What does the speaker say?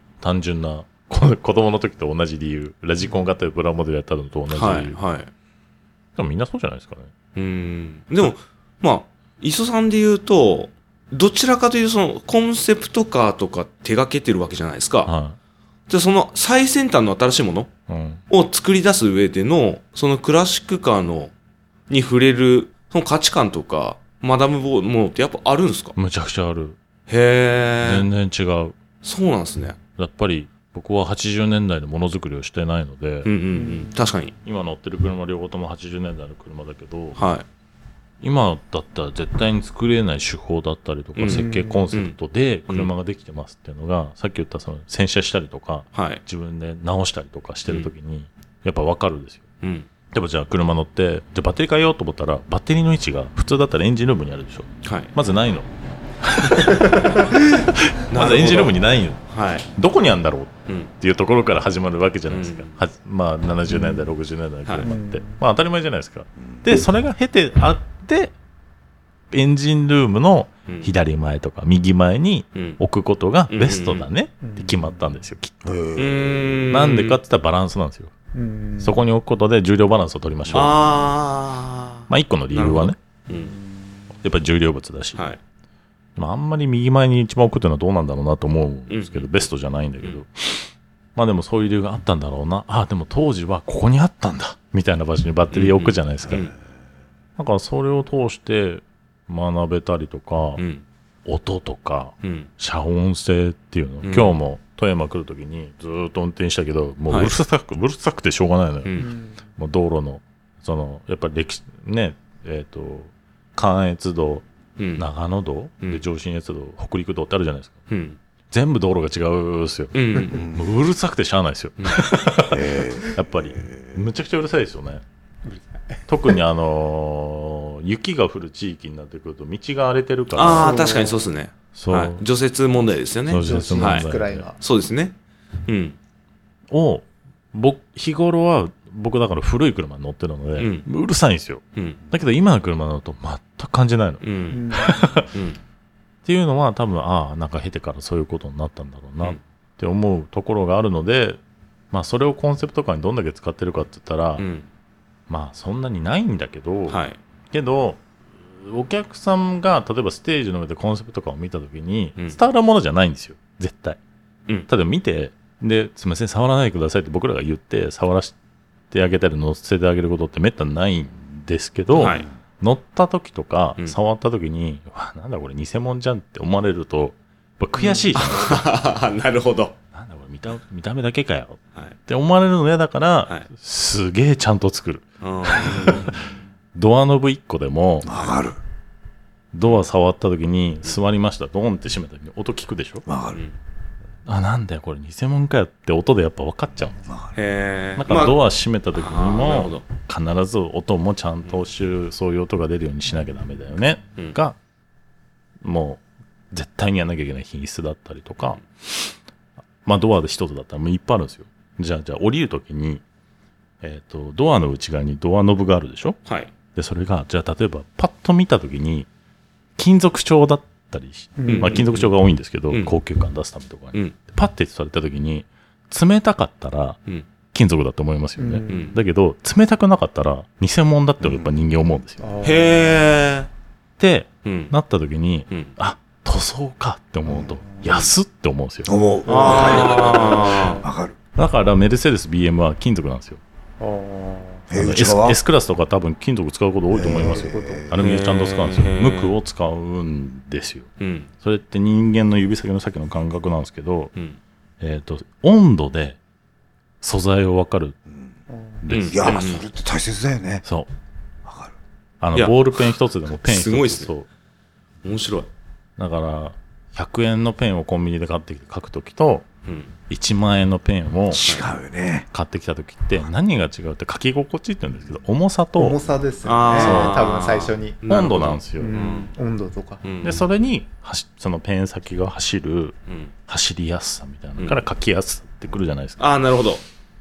単純な、こ 子供の時と同じ理由、ラジコン型でプラモデルやったのと同じ理由。はい。はい。でもみんなそうじゃないですかね。うん。でも、まあ、磯さんで言うと、どちらかというとそのコンセプトカーとか手掛けてるわけじゃないですか。はじゃあその最先端の新しいものい。うん。を作り出す上での、そのクラシックカーの、に触れる、その価値観とか、マダムボーものってやっぱあるんですかむちゃくちゃある。へえ。全然違う。そうなんですね。やっぱり、僕は80年代でものづくりをしてないので、うんうんうん。確かに。今乗ってる車両方とも80年代の車だけど、は今だったら絶対に作れない手法だったりとか、うん設計コンセプトで車ができてますっていうのが、さっき言ったその洗車したりとか、い。はい。自分で直したりとかしてる時に、やっぱわかるんですよ。うん。でもじゃあ車乗って、じゃあバッテリー変えようと思ったら、バッテリーの位置が普通だったらエンジンルームにあるでしょ。はい。まずないの。まずエンジンルームにないよ。はい。どこにあるんだろうっうん。ていうところから始まるわけじゃないですか。うんはまあ70年代、60年代の車って。はいまあ当たり前じゃないですか。で、それが経てあって、エンジンルームのうん左前とか右前にうん。置くことがベストだねって決まったんですよ。きっへうーーとんなんでかって言ったらバランスなんですよ。うんそこに置くことで重量バランスを取りましょう。ああ。まあ一個の理由はなねる、うん。やっぱり重量物だし、はい。まああんまり右前に一番置くというのはどうなんだろうなと思うんですけど、ベストじゃないんだけど、まあでもそういう理由があったんだろうな。ああ、でも当時はここにあったんだ。みたいな場所にバッテリーを置くじゃないですか。うんだからそれを通して学べたりとか、うん。音とか、うん。遮音性っていうの、ん今日も富山来るときにずーっと運転したけど、もううるさく、うるさくてしょうがないのよ。うんもう道路の、その、やっぱり歴史、ね、えっ、と、関越道、うん。長野道、うんで上信越道、北陸道ってあるじゃないですか。うん。全部道路が違うっすよ。うん。 もううるさくてしゃあないですよ。へーやっぱり。むちゃくちゃうるさいですよね。特にあのー雪が降る地域になってくると道が荒れてるからああ、確かにそうですね。そう、はい。除雪問題ですよね。そう除雪問題はいくらいが。そうですね。うん。を僕日頃は僕だから古い車に乗ってるので、うんうるさいんですようん。だけど今の車に乗ると全く感じないのっう。うんうん。んていうのは多分ああなんか経てからそういうことになったんだろううなんって思うところがあるので、まあそれをコンセプトカーにどんだけ使ってるかって言ったら、うん。まあそんなにないんだけど、はい。けどお客さんが例えばステージの上でコンセプトカーを見た時にうん伝わるものじゃないんですよ絶対うん。ただ見てですみません触らないでくださいって僕らが言って触らせてあげたり乗せてあげることってめったにないんですけど、はい。乗った時とか、うん触った時にうわなんだこれ偽物じゃんって思われるとやっぱ悔しいじゃ ん、なるほど。なんだこれ見た見た目だけかよはい。って思われるの嫌だから、はいすげえちゃんと作るうん。ドアノブ1個でも曲がる。ドア触った時に座りましたドーンって閉めた時に音聞くでしょ曲がうる。んあなんだよこれ偽物かよって音でやっぱ分かっちゃうんです曲がる。へえ。なんかドア閉めた時にあーなるほもど必ず音もちゃんと収そういう音が出るようにしなきゃダメだよね、うんがもう絶対にやんなきゃいけない品質だったりとかまあドアで一つだったらもういっぱいあるんですよじゃあじゃあ降りる時にえっ、とドアの内側にドアノブがあるでしょあはい。でそれがじゃあ例えばパッと見た時に金属調だったりし、うんまあ、金属調が多いんですけど、うん高級感出すためとかに、うん。パッてされた時に冷たかったらうん。金属だと思いますよね、うんうん。だけど冷たくなかったら偽物だってやっぱ人間思うんですよ、あーへえ。でうん。なった時にうん。あ塗装かって思うと安って思うんですよ思う。ああ。わかる。だからメルセデス BM は金属なんですよあーえ、あの内 S, 側 S クラスとか多分金属使うこと多いと思いますよへーアルミをちゃんと使うんですよへー無垢を使うんですようん。それって人間の指先の先の感覚なんですけど、うん。えっ、と、温度で素材を分かるうんんです。うんいや、まあそれって大切だよね。そう。わかる。あの、いやボールペン一つでもペン一つすごいっすねそう。面白い。だから、100円のペンをコンビニで買ってきて書くときと、うん。 1万円のペンを違うよね。買ってきたときって、何が違うって書き心地って言うんですけど、重さ重とさですよねあー多分最初に、温度なんですうよ。ん、温度とか、うんで、それに走、そのペン先が走る、うん。走りやすさみたいなのから書きやすさってくるじゃないですか。ああ、なるほど。